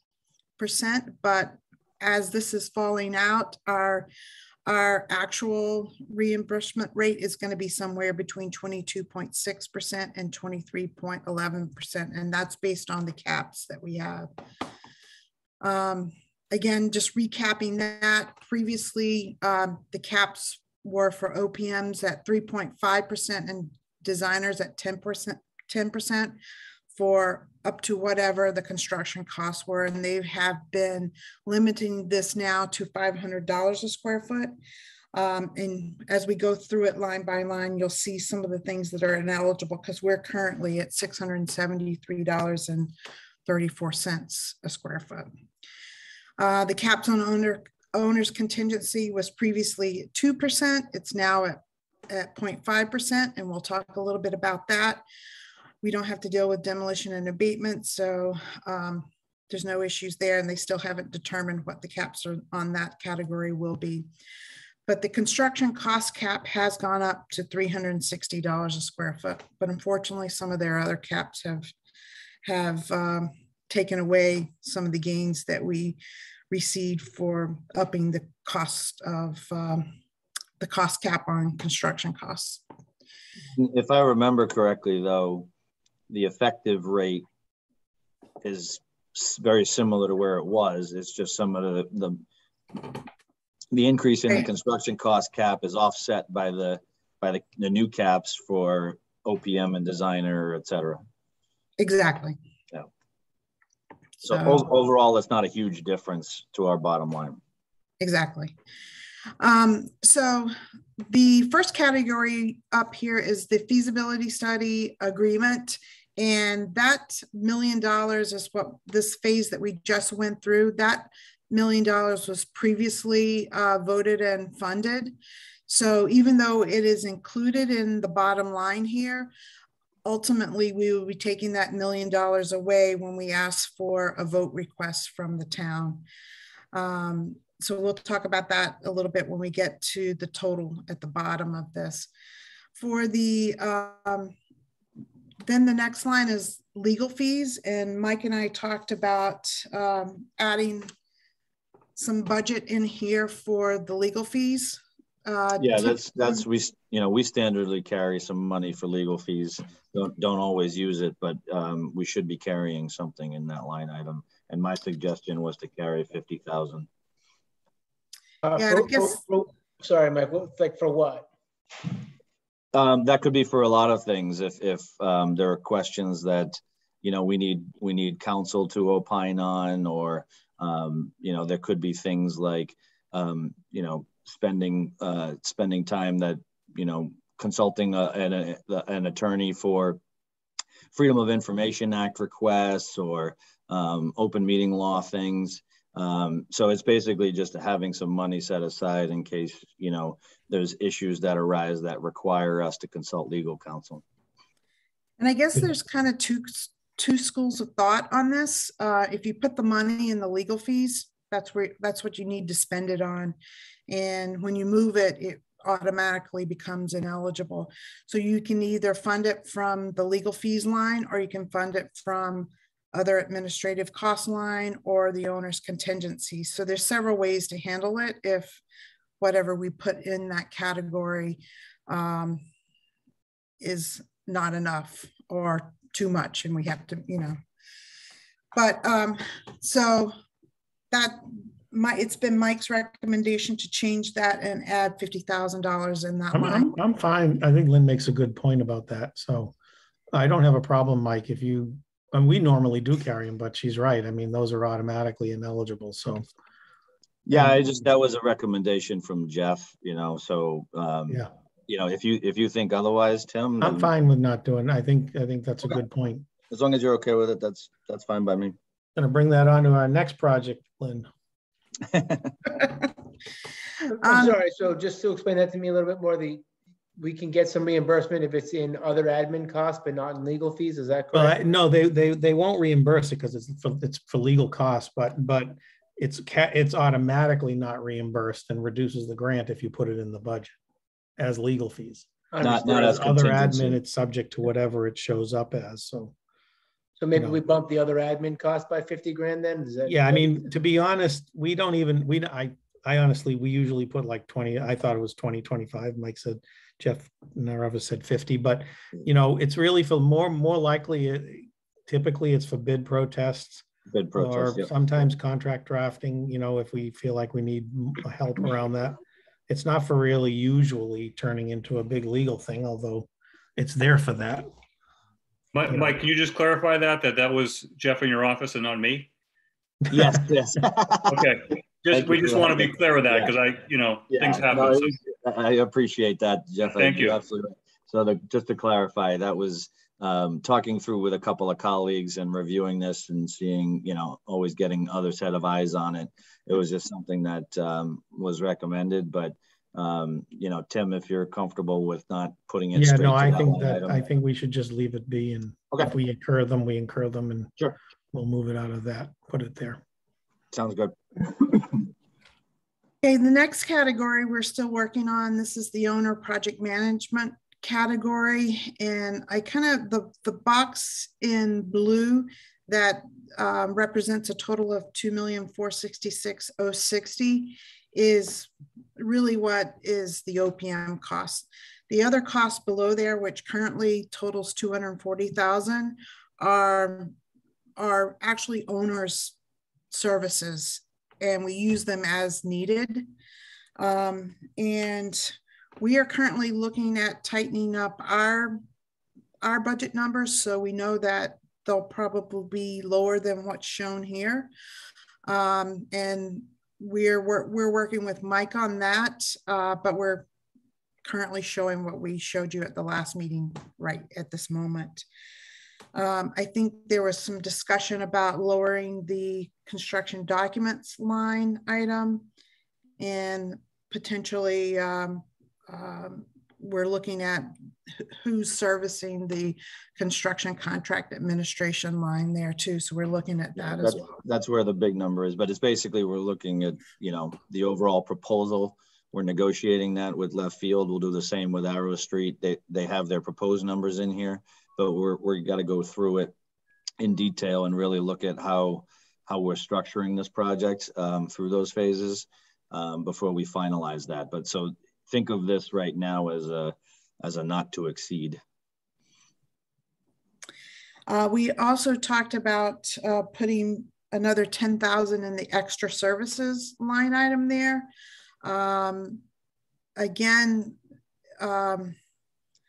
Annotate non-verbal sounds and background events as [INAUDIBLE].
percent, but as this is falling out, our, our actual reimbursement rate is gonna be somewhere between twenty-two point six percent and twenty-three point eleven percent, and that's based on the caps that we have. Um, again, just recapping that, previously, um, the caps were for OPMs at three point five percent and designers at ten percent, ten percent for up to whatever the construction costs were, and they have been limiting this now to five hundred dollars a square foot. Um, and as we go through it line by line, you'll see some of the things that are ineligible, because we're currently at six hundred and seventy-three dollars and thirty-four cents a square foot. Uh, the caps on owner, owner's contingency was previously two percent. It's now at, at 0.5 percent, and we'll talk a little bit about that. We don't have to deal with demolition and abatement, so um, there's no issues there, and they still haven't determined what the caps are on that category will be. But the construction cost cap has gone up to three hundred and sixty dollars a square foot, but unfortunately, some of their other caps have have um, taken away some of the gains that we received for upping the cost of um, the cost cap on construction costs. If I remember correctly, though, the effective rate is very similar to where it was. It's just some of the, the, the increase in the construction cost cap is offset by the, by the, the new caps for OPM and designer, et cetera. Exactly. So So- overall, it's not a huge difference to our bottom line. Exactly. Um, so the first category up here is the feasibility study agreement. And that million dollars is what this phase that we just went through, that million dollars was previously uh, voted and funded. So even though it is included in the bottom line here, ultimately we will be taking that million dollars away when we ask for a vote request from the town. Um, so we'll talk about that a little bit when we get to the total at the bottom of this. For the, um, then the next line is legal fees, and Mike and I talked about um, adding some budget in here for the legal fees. Uh, Yeah, that's, that's, we, you know, we standardly carry some money for legal fees. Don't, don't always use it, but um, we should be carrying something in that line item. And my suggestion was to carry fifty thousand. Uh, Yeah, I for- for- guess- for- Sorry, Mike, like for what? Um, that could be for a lot of things. If, if um, there are questions that, you know, we need, we need counsel to opine on, or, um, you know, there could be things like, um, you know, spending, uh, spending time that, you know, consulting a, an, a- an attorney for Freedom of Information Act requests or um, open meeting law things. Um, so it's basically just having some money set aside in case, you know, there's issues that arise that require us to consult legal counsel. And I guess there's kind of two, two schools of thought on this. Uh, if you put the money in the legal fees, that's where, that's what you need to spend it on. And when you move it, it automatically becomes ineligible. So you can either fund it from the legal fees line, or you can fund it from other administrative cost line or the owner's contingency. So there's several ways to handle it if whatever we put in that category um, is not enough or too much and we have to, you know. But um, so that my, it's been Mike's recommendation to change that and add fifty thousand dollars in that I'm, line. I'm, I'm fine. I think Lynn makes a good point about that. So I don't have a problem, Mike, if you, and we normally do carry them, but she's right. I mean, those are automatically ineligible. So, Yeah, I just, that was a recommendation from Jeff, you know, so, um, yeah. you know, if you, if you think otherwise, Tim. I'm fine with not doing, I think, I think that's a good point. As long as you're okay with it, that's, that's fine by me. Gonna bring that on to our next project, Lynn. I'm [LAUGHS] Um, sorry, so just to explain that to me a little bit more, the, we can get some reimbursement if it's in other admin costs, but not in legal fees, is that Well, I- correct? no, they, they, they won't reimburse it because it's for, it's for legal costs, but, but it's ca, it's automatically not reimbursed and reduces the grant if you put it in the budget as legal fees. Not, not as Whereas other admin, it's subject to whatever it shows up as, so. So maybe no. we bump the other admin cost by fifty grand then? Is that? Yeah, I mean, to be honest, we don't even, we, I, I honestly, we usually put like twenty, I thought it was 20, 25. Mike said, Jeff Narava said fifty, but hmm. you know, it's really for more, more likely, it- typically it's for bid protests Bid protest, or yeah. sometimes contract drafting, you know, if we feel like we need help around that. It's not for really usually turning into a big legal thing, although it's there for that. Mike, Yeah. Mike, can you just clarify that, that that was Jeff in your office and not me? Yes, yes. [LAUGHS] Okay, just, you we just want to be clear with that, Yeah. because I, you know, Yeah, things happen. it so- I appreciate that, Jeff. Thank you're you. Absolutely. right. So the, just to clarify, that was um, talking through with a couple of colleagues and reviewing this and seeing, you know, always getting other set of eyes on it. It was just something that um, was recommended, but, um, you know, Tim, if you're comfortable with not putting it Yeah, straight no, I think that, item. I think we should just leave it be and Okay. if we incur them, we incur them and Sure. we'll move it out of that, put it there. Sounds good. Okay, the next category we're still working on, this is the owner project management category. And I kind of, the, the box in blue that um, represents a total of two million, four sixty-six, oh sixty is really what is the OPM cost. The other costs below there, which currently totals two hundred and forty thousand, are, are actually owners' services and we use them as needed. Um, and we are currently looking at tightening up our, our budget numbers. So we know that they'll probably be lower than what's shown here. Um, and we're, we're, we're working with Mike on that, uh, but we're currently showing what we showed you at the last meeting right at this moment. Um, I think there was some discussion about lowering the construction documents line item. And potentially, um, um, we're looking at who's servicing the construction contract administration line there too. So we're looking at that as That's, well. that's where the big number is, but it's basically, we're looking at, you know, the overall proposal. We're negotiating that with left field. We'll do the same with Arrow Street. They, they have their proposed numbers in here, but we're, we're gotta go through it in detail and really look at how, how we're structuring this project, um, through those phases, um, before we finalize that. But so think of this right now as a, as a not to exceed. Uh, we also talked about, uh, putting another ten thousand in the extra services line item there. Um, again, um,